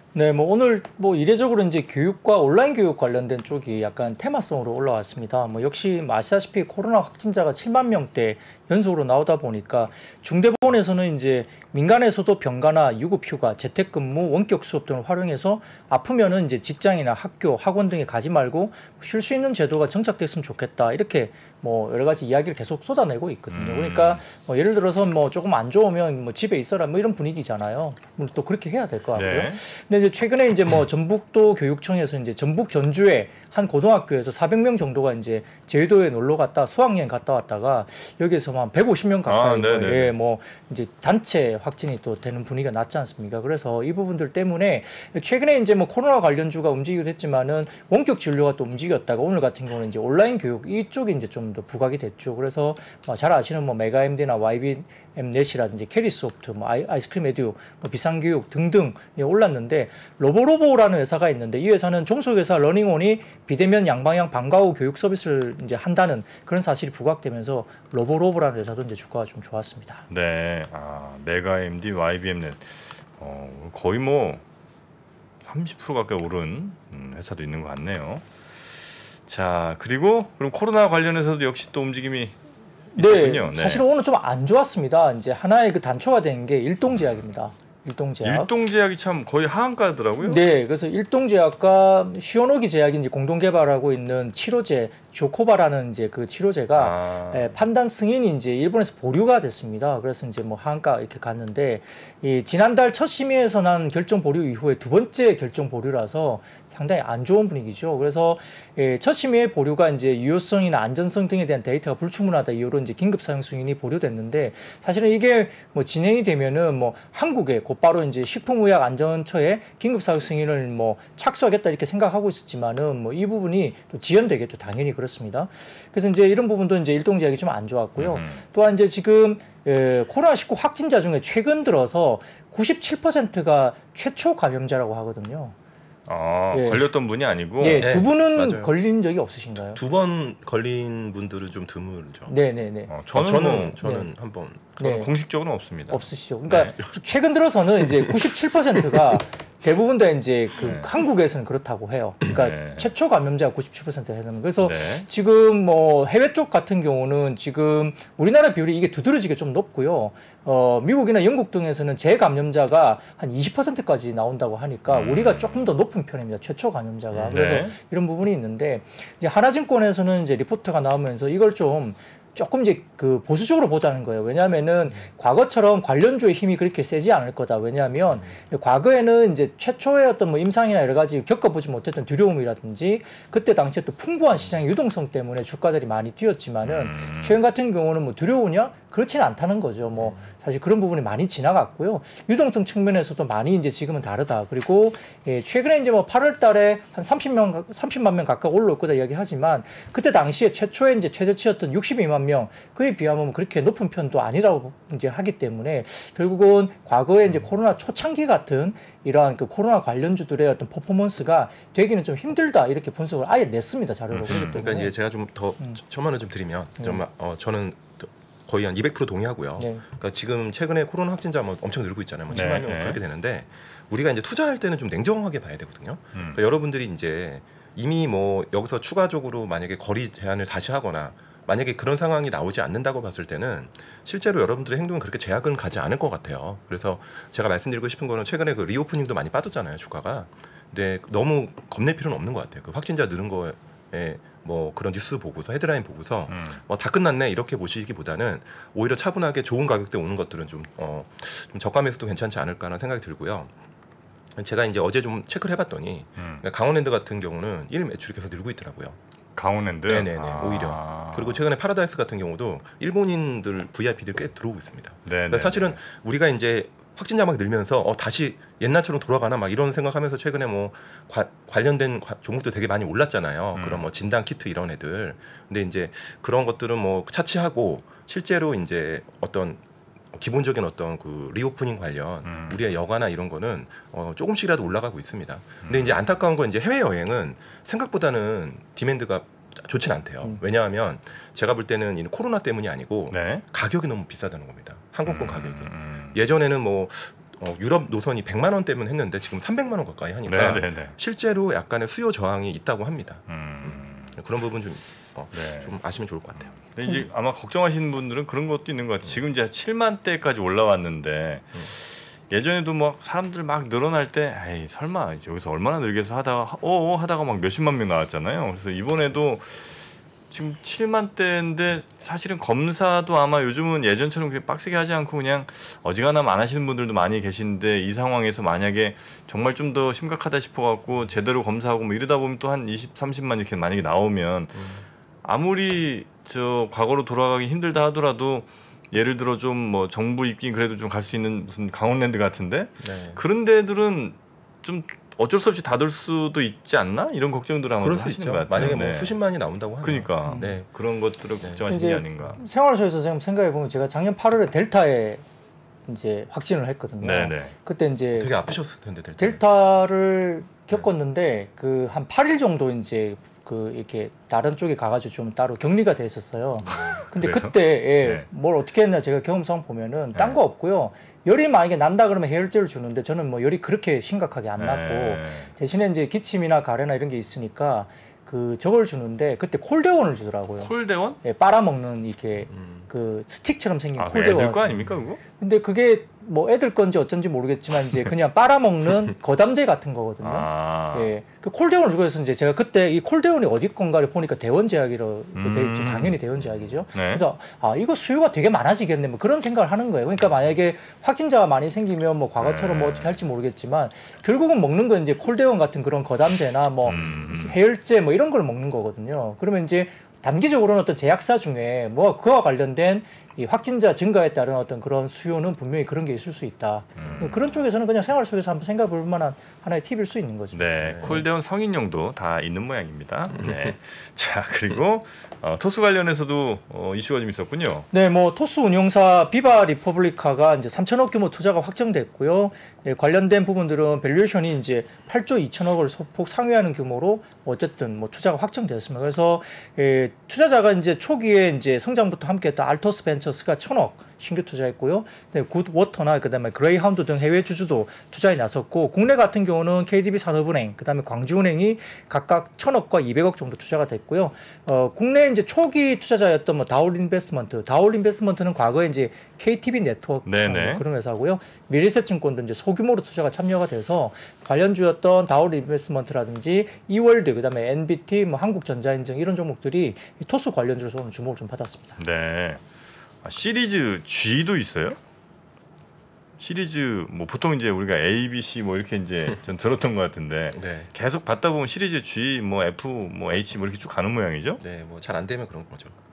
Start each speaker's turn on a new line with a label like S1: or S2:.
S1: 네, 뭐 오늘 뭐 이례적으로 이제 교육과 온라인 교육 관련된 쪽이 약간 테마성으로 올라왔습니다. 뭐 역시 뭐 아시다시피 코로나 확진자가 7만 명대 연속으로 나오다 보니까 중대본에서는 이제 민간에서도 병가나 유급휴가, 재택근무, 원격 수업 등을 활용해서 아프면은 이제 직장이나 학교, 학원 등에 가지 말고 쉴 수 있는 제도가 정착됐으면 좋겠다. 이렇게 뭐 여러 가지 이야기를 계속 쏟아내고 있거든요.
S2: 음.
S1: 그러니까 뭐 예를 들어서 뭐 조금 안 좋으면 뭐 집에 있어라 뭐 이런 분위기잖아요. 또 그렇게 해야 될 것 같고요.
S2: 네.
S1: 근데 이제 최근에 이제 뭐 전북도 교육청에서 이제 전북 전주에 한 고등학교에서 400명 정도가 이제 제주도에 놀러 갔다 수학여행 갔다 왔다가 여기에서 한 150명
S2: 아,
S1: 가까이
S2: 네네네.
S1: 예, 뭐 이제 단체 확진이 또 되는 분위기가 났지 않습니까? 그래서 이 부분들 때문에 최근에 이제 뭐 코로나 관련주가 움직이기도 했지만은 원격 진료가 또 움직였다가 오늘 같은 경우는 이제 온라인 교육 이쪽이 이제 좀 더 부각이 됐죠. 그래서 뭐잘 아시는 뭐 메가MD나 YBM 넷이라든지 캐리소프트, 뭐 아이, 아이스크림 에듀, 뭐 비상교육 등등 예, 올랐는데 로보로보라는 회사가 있는데 이 회사는 종속회사 러닝온이 비대면 양방향 방과 후 교육 서비스를 이제 한다는 그런 사실이 부각되면서 로보로보라는 회사도 이제 주가가 좀 좋았습니다.
S2: 네, 아, 메가 MD, YBM넷 어, 거의 뭐 30% 가까이 오른 음, 회사도 있는 것 같네요. 자, 그리고 그럼 코로나 관련해서도 역시 또 움직임이 있었군요.
S1: 네, 사실은 오늘 좀 안 좋았습니다. 이제 하나의 그 단초가 된 게 일동 제약입니다. 일동제약.
S2: 일동제약이 참 거의 하한가더라고요.
S1: 네, 그래서 일동제약과 시오노기 이제 공동 개발하고 있는 치료제 조코바라는 이제 그 치료제가
S2: 아,
S1: 예, 판단 승인이 이제 일본에서 보류가 됐습니다. 그래서 이제 뭐 한가 이렇게 갔는데 이 지난달 첫 심의에서 난 결정 보류 이후에 두 번째 결정 보류라서 상당히 안 좋은 분위기죠. 그래서 예, 첫 심의의 보류가 이제 유효성이나 안전성 등에 대한 데이터가 불충분하다 이유로 이제 긴급 사용 승인이 보류됐는데 사실은 이게 뭐 진행이 되면은 뭐 한국에 곧바로 이제 식품의약 안전처에 긴급 사용 승인을 뭐 착수하겠다 이렇게 생각하고 있었지만은 뭐 이 부분이 또 지연되겠죠. 당연히 그렇습니다. 그래서 이제 이런 부분도 이제 일동 제약이 좀 안 좋았고요.
S2: 음.
S1: 또한 이제 지금 에, 코로나 19 확진자 중에 최근 들어서 97%가 최초 감염자라고 하거든요.
S2: 아,
S1: 예.
S2: 걸렸던 분이 아니고
S1: 예,
S3: 네,
S1: 두 분은
S3: 맞아요.
S1: 걸린 적이 없으신가요?
S3: 두 번 걸린 분들은 좀 드물죠.
S1: 네, 네, 네.
S2: 어,
S3: 저는
S2: 저는,
S3: 저는,
S2: 뭐,
S3: 저는 한 번.
S2: 저는
S1: 네.
S2: 공식적으로는 없습니다.
S1: 없으시죠. 그러니까 최근 들어서는 이제 97%가 대부분 다 이제 그
S2: 네.
S1: 한국에서는 그렇다고 해요. 그러니까
S2: 네.
S1: 최초 감염자가 97% 해당. 그래서
S2: 네.
S1: 지금 뭐 해외 쪽 같은 경우는 지금 우리나라 비율이 이게 두드러지게 좀 높고요. 어, 미국이나 영국 등에서는 재감염자가 한 20%까지 나온다고 하니까
S2: 음.
S1: 우리가 조금 더 높은 편입니다. 최초 감염자가.
S2: 음,
S1: 그래서
S2: 네.
S1: 이런 부분이 있는데 이제 하나증권에서는 이제 리포트가 나오면서 이걸 좀 조금 이제 그 보수적으로 보자는 거예요. 왜냐하면은 과거처럼 관련주의 힘이 그렇게 세지 않을 거다. 왜냐하면 과거에는 이제 최초의 어떤 뭐 임상이나 여러 가지 겪어보지 못했던 두려움이라든지 그때 당시에 또 풍부한 시장의 유동성 때문에 주가들이 많이 뛰었지만은
S2: 음.
S1: 최근 같은 경우는 뭐 두려우냐? 그렇지는 않다는 거죠. 뭐 사실 그런 부분이 많이 지나갔고요. 유동성 측면에서도 많이 이제 지금은 다르다. 그리고 예, 최근에 이제 뭐 8월 달에 한 30명, 30만 명 가까이 올라올 거다 이야기하지만 그때 당시에 최초에 이제 최저치였던 62만 명 그에 비하면 그렇게 높은 편도 아니라고 이제 하기 때문에 결국은 과거에 이제 코로나 초창기 같은 이러한 그 코로나 관련주들의 어떤 퍼포먼스가 되기는 좀 힘들다 이렇게 분석을 아예 냈습니다 자료로 그렇기 때문에
S3: 그러니까 이제 제가 좀더
S1: 음.
S3: 첨언을 좀 드리면 정말 어, 저는 더- 거의 한 200% 동의하고요.
S1: 네.
S3: 그러니까 지금 최근에 코로나 확진자 뭐 엄청 늘고 있잖아요. 뭐
S2: 네,
S3: 7만 명
S2: 네.
S3: 그렇게 되는데 우리가 이제 투자할 때는 좀 냉정하게 봐야 되거든요.
S2: 음.
S3: 그러니까 여러분들이 이제 이미 뭐 여기서 추가적으로 만약에 거리 제한을 다시 하거나 만약에 그런 상황이 나오지 않는다고 봤을 때는 실제로 여러분들의 행동은 그렇게 제약은 가지 않을 것 같아요. 그래서 제가 말씀드리고 싶은 거는 최근에 그 리오프닝도 많이 빠졌잖아요, 주가가. 근데 너무 겁낼 필요는 없는 것 같아요. 그 확진자 늘은 거에 뭐 그런 뉴스 보고서 헤드라인 보고서
S2: 음.
S3: 어, 다 끝났네 이렇게 보시기보다는 오히려 차분하게 좋은 가격대 오는 것들은 좀, 어, 좀 저감에서도 괜찮지 않을까라는 생각이 들고요. 제가 이제 어제 좀 체크를 해봤더니
S2: 음.
S3: 강원랜드 같은 경우는 일 매출이 계속 늘고 있더라고요.
S2: 강원랜드.
S3: 네네네
S2: 아.
S3: 오히려 그리고 최근에 파라다이스 같은 경우도 일본인들 VIP들 꽤 들어오고 있습니다.
S2: 네,
S3: 그러니까 사실은 우리가 이제 확진자 막 늘면서 어 다시 옛날처럼 돌아가나 막 이런 생각하면서 최근에 뭐 과- 관련된 과- 종목도 되게 많이 올랐잖아요.
S2: 음.
S3: 그런 뭐 진단 키트 이런 애들. 근데 이제 그런 것들은 뭐 차치하고 실제로 이제 어떤 기본적인 어떤 그 리오프닝 관련
S2: 음.
S3: 우리의 여가나 이런 거는 어 조금씩이라도 올라가고 있습니다. 근데
S2: 음.
S3: 이제 안타까운 건 이제 해외 여행은 생각보다는 디맨드가 좋진 않대요.
S1: 음.
S3: 왜냐하면 제가 볼 때는 이 코로나 때문이 아니고
S2: 네.
S3: 가격이 너무 비싸다는 겁니다. 항공권
S2: 음,
S3: 가격이.
S2: 음.
S3: 예전에는 뭐 어, 유럽 노선이 100만 원 때문에 했는데 지금 300만 원 가까이 하니까
S2: 네, 네, 네.
S3: 실제로 약간의 수요 저항이 있다고 합니다.
S2: 음.
S3: 그런 부분 좀, 어,
S2: 네.
S3: 좀 아시면 좋을 것 같아요.
S2: 근데 이제 아마 걱정하시는 분들은 그런 것도 있는 것 같아요. 지금 이제 7만 대까지 올라왔는데 예전에도 막 사람들 막 늘어날 때 에이 설마 여기서 얼마나 늘겠어 하다가 어어 하다가 막 몇십만 명 나왔잖아요. 그래서 이번에도 지금 7만 대인데 사실은 검사도 아마 요즘은 예전처럼 그렇게 빡세게 하지 않고 그냥 어지간하면 안 하시는 분들도 많이 계신데 이 상황에서 만약에 정말 좀 더 심각하다 싶어 갖고 제대로 검사하고 뭐 이러다 보면 또 한 20, 30만 이렇게 만약에 나오면 아무리 저 과거로 돌아가기 힘들다 하더라도 예를 들어 좀 뭐 정부 입긴 그래도 좀 갈 수 있는 무슨 강원랜드 같은데
S3: 네.
S2: 그런 데들은 좀 어쩔 수 없이 닫을 수도 있지 않나 이런 걱정들 아마
S3: 그럴 수
S2: 하시는
S3: 있죠.
S2: 것 같아요.
S3: 만약에 뭐
S2: 네.
S3: 수십만이 나온다고 하면
S2: 그러니까
S3: 네.
S2: 그런 것들을 걱정하시는
S1: 이제
S2: 게 아닌가.
S1: 생활소에서 지금 생각해 보면 제가 작년 8월에 델타에 이제 확진을 했거든요.
S2: 네네.
S1: 그때 이제
S3: 되게 아프셨을 텐데 델타.
S1: 델타를 겪었는데 그 한 8일 정도 이제 그 이렇게 다른 쪽에 가가지고 좀 따로 격리가 돼 있었어요. 근데? 그때 예,
S2: 네.
S1: 뭘 어떻게 했나 제가 경험상 보면은 딴
S2: 네.
S1: 거 없고요. 열이 만약에 난다 그러면 해열제를 주는데 저는 뭐 열이 그렇게 심각하게 안 났고
S2: 네.
S1: 대신에 이제 기침이나 가래나 이런 게 있으니까 그 저걸 주는데 그때 콜데원을 주더라고요.
S2: 콜대원?
S1: 예, 빨아먹는 이렇게
S3: 음.
S1: 그 스틱처럼 생긴
S2: 아, 그
S1: 콜데원.
S2: 애들 거 아닙니까 그거?
S1: 근데 그게 뭐 애들 건지 어쩐지 모르겠지만 이제 그냥 빨아먹는 거담제 같은 거거든요.
S2: 아.
S1: 예, 그 콜데온을 해서 이제 제가 그때 이 콜데온이 어디 건가를 보니까 대원 제약이로 돼 있죠.
S2: 음.
S1: 당연히 대원 제약이죠.
S2: 네.
S1: 그래서 아 이거 수요가 되게 많아지겠네. 뭐 그런 생각을 하는 거예요. 그러니까 만약에 확진자가 많이 생기면 뭐 과거처럼 뭐
S2: 네.
S1: 어떻게 할지 모르겠지만 결국은 먹는 건 이제 콜데온 같은 그런 거담제나 뭐
S2: 음.
S1: 해열제 뭐 이런 걸 먹는 거거든요. 그러면 이제 단기적으로는 어떤 제약사 중에 뭐 그와 관련된 이 확진자 증가에 따른 어떤 그런 수요는 분명히 그런 게 있을 수 있다.
S2: 음.
S1: 그런 쪽에서는 그냥 생활 속에서 한번 생각해 볼 만한 하나의 팁일 수 있는 거죠.
S2: 네, 콜대원 성인용도 다 있는 모양입니다. 네. 자 그리고 어, 토스 관련해서도 어, 이슈가 좀 있었군요.
S1: 네, 뭐 토스 운용사 비바 리퍼블리카가 이제 3천억 규모 투자가 확정됐고요. 예, 관련된 부분들은 밸류에이션이 이제 8조 2천억을 소폭 상회하는 규모로 어쨌든 뭐 투자가 확정되었습니다. 그래서 예, 투자자가 이제 초기에 이제 성장부터 함께했던 알토스 벤처스가 천억 신규 투자했고요. 네, 굿워터나 그다음에 그레이하운드 등 해외 주주도 투자에 나섰고 국내 같은 경우는 KDB 산업은행, 그다음에 광주은행이 각각 천억과 200억 정도 투자가 됐고요. 어, 국내 이제 초기 투자자였던 뭐 다올 인베스먼트, 다올 인베스먼트는 과거에 이제 KTB 네트워크
S2: 네네.
S1: 그런 회사고요. 미래세증권도 이제 소 규모로 투자가 참여가 돼서 관련주였던 다올 인베스먼트라든지 이월드, 그다음에 NBT, 뭐 한국전자인증 이런 종목들이 이 토스 관련주로서 오늘 주목을 좀 받았습니다.
S2: 네. 아, 시리즈 G도 있어요? 시리즈 뭐 보통 이제 우리가 A, B, C 뭐 이렇게 이제 전 들었던 것 같은데
S3: 네.
S2: 계속 받다 보면 시리즈 G, 뭐 F, 뭐 H 뭐 이렇게 쭉 가는 모양이죠?
S3: 네, 뭐 잘 안 되면 그런 거죠.